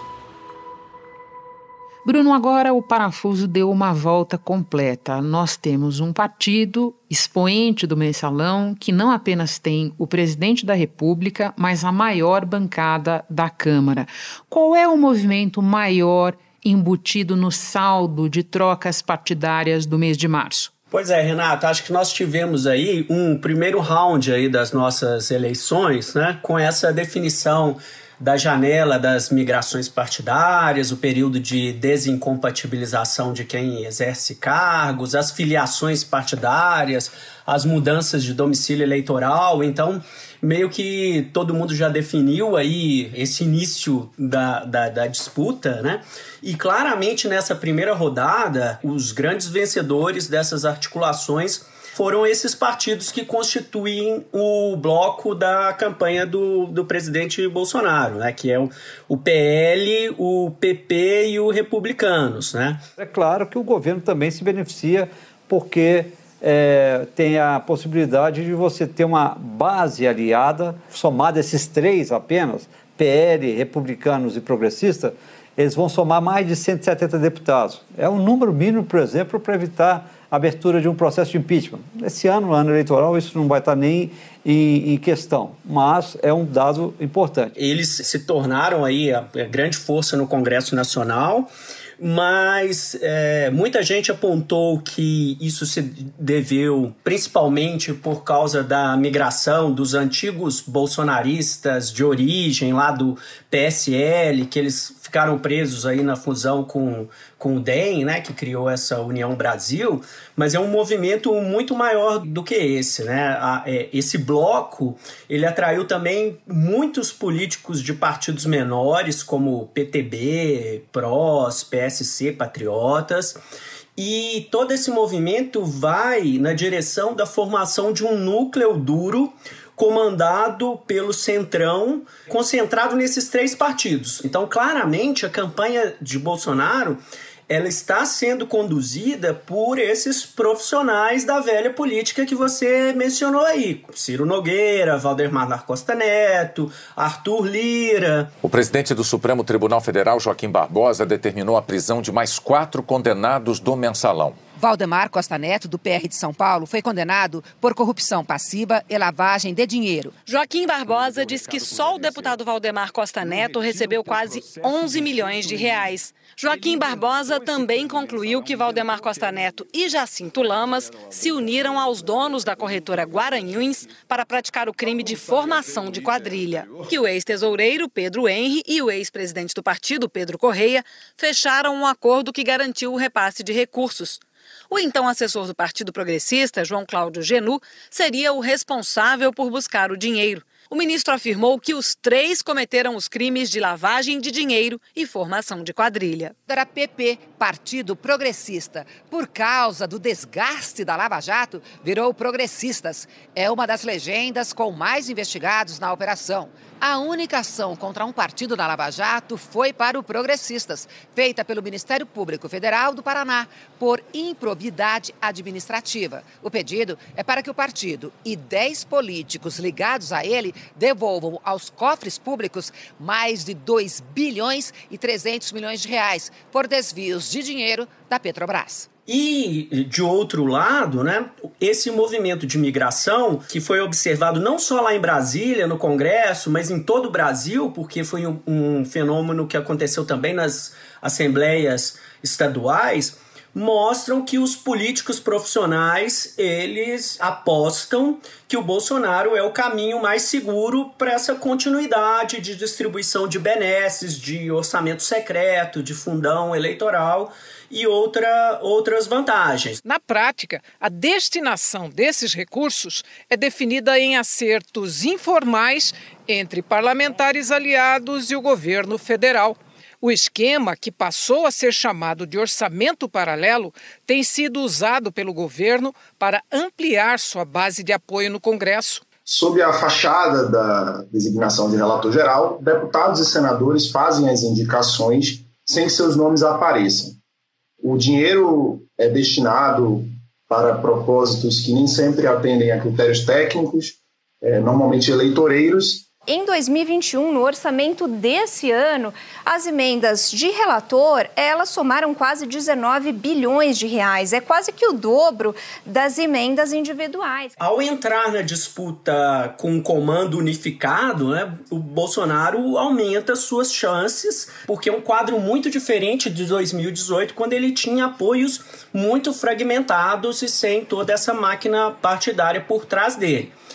Bruno, agora o parafuso deu uma volta completa. Nós temos um partido expoente do mensalão que não apenas tem o presidente da República, mas a maior bancada da Câmara. Qual é o movimento maior embutido no saldo de trocas partidárias do mês de março? Pois é, Renato, acho que nós tivemos aí um primeiro round aí das nossas eleições, né, com essa definição da janela das migrações partidárias, o período de desincompatibilização de quem exerce cargos, as filiações partidárias, as mudanças de domicílio eleitoral. Então, meio que todo mundo já definiu aí esse início da, da, da, disputa, né? E claramente nessa primeira rodada, os grandes vencedores dessas articulações foram esses partidos que constituem o bloco da campanha do, do presidente Bolsonaro, né? Que é o, o PL, o PP e o Republicanos, né? É claro que o governo também se beneficia porque é, tem a possibilidade de você ter uma base aliada, somada esses três apenas, PL, republicanos e progressistas, eles vão somar mais de 170 deputados. É um número mínimo, por exemplo, para evitar a abertura de um processo de impeachment. Esse ano, no ano eleitoral, isso não vai estar nem em, em, questão, mas é um dado importante. Eles se tornaram aí a grande força no Congresso Nacional mas é, muita gente apontou que isso se deveu principalmente por causa da migração dos antigos bolsonaristas de origem lá do PSL, que eles ficaram presos aí na fusão com, com o DEM, né, que criou essa União Brasil, mas é um movimento muito maior do que esse, né? É, esse bloco, ele atraiu também muitos políticos de partidos menores, como PTB, PROS, PSC, Patriotas, e todo esse movimento vai na direção da formação de um núcleo duro comandado pelo Centrão, concentrado nesses três partidos. Então, claramente, a campanha de Bolsonaro ela está sendo conduzida por esses profissionais da velha política que você mencionou aí. Ciro Nogueira, Valdemar Costa Neto, Arthur Lira. O presidente do Supremo Tribunal Federal, Joaquim Barbosa, determinou a prisão de mais quatro condenados do mensalão. Valdemar Costa Neto, do PR de São Paulo, foi condenado por corrupção passiva e lavagem de dinheiro. Joaquim Barbosa diz que só o deputado Valdemar Costa Neto recebeu quase 11 milhões de reais. Joaquim Barbosa também concluiu que Valdemar Costa Neto e Jacinto Lamas se uniram aos donos da corretora Guaranhuns para praticar o crime de formação de quadrilha. Que o ex-tesoureiro Pedro Henri e o ex-presidente do partido, Pedro Correia, fecharam um acordo que garantiu o repasse de recursos. O então assessor do Partido Progressista, João Cláudio Genu, seria o responsável por buscar o dinheiro. O ministro afirmou que os três cometeram os crimes de lavagem de dinheiro e formação de quadrilha. Era PP, Partido Progressista. Por causa do desgaste da Lava Jato, virou Progressistas. É uma das legendas com mais investigados na operação. A única ação contra um partido na Lava Jato foi para o Progressistas, feita pelo Ministério Público Federal do Paraná, por improbidade administrativa. O pedido é para que o partido e 10 políticos ligados a ele devolvam aos cofres públicos mais de 2 bilhões e 300 milhões de reais por desvios de dinheiro da Petrobras. E, de outro lado, né, esse movimento de migração, que foi observado não só lá em Brasília, no Congresso, mas em todo o Brasil, porque foi um, um fenômeno que aconteceu também nas assembleias estaduais, mostram que os políticos profissionais eles apostam que o Bolsonaro é o caminho mais seguro para essa continuidade de distribuição de benesses, de orçamento secreto, de fundão eleitoral e outra, outras vantagens. Na prática, a destinação desses recursos é definida em acertos informais entre parlamentares aliados e o governo federal. O esquema, que passou a ser chamado de orçamento paralelo, tem sido usado pelo governo para ampliar sua base de apoio no Congresso. Sob a fachada da designação de relator geral, deputados e senadores fazem as indicações sem que seus nomes apareçam. O dinheiro é destinado para propósitos que nem sempre atendem a critérios técnicos, é, normalmente eleitoreiros, Em 2021, no orçamento desse ano, as emendas de relator, elas somaram quase 19 bilhões de reais. É quase que o dobro das emendas individuais. Ao entrar na disputa com o comando unificado, né, o Bolsonaro aumenta suas chances, porque é um quadro muito diferente de 2018, quando ele tinha apoios muito fragmentados e sem toda essa máquina partidária por trás dele.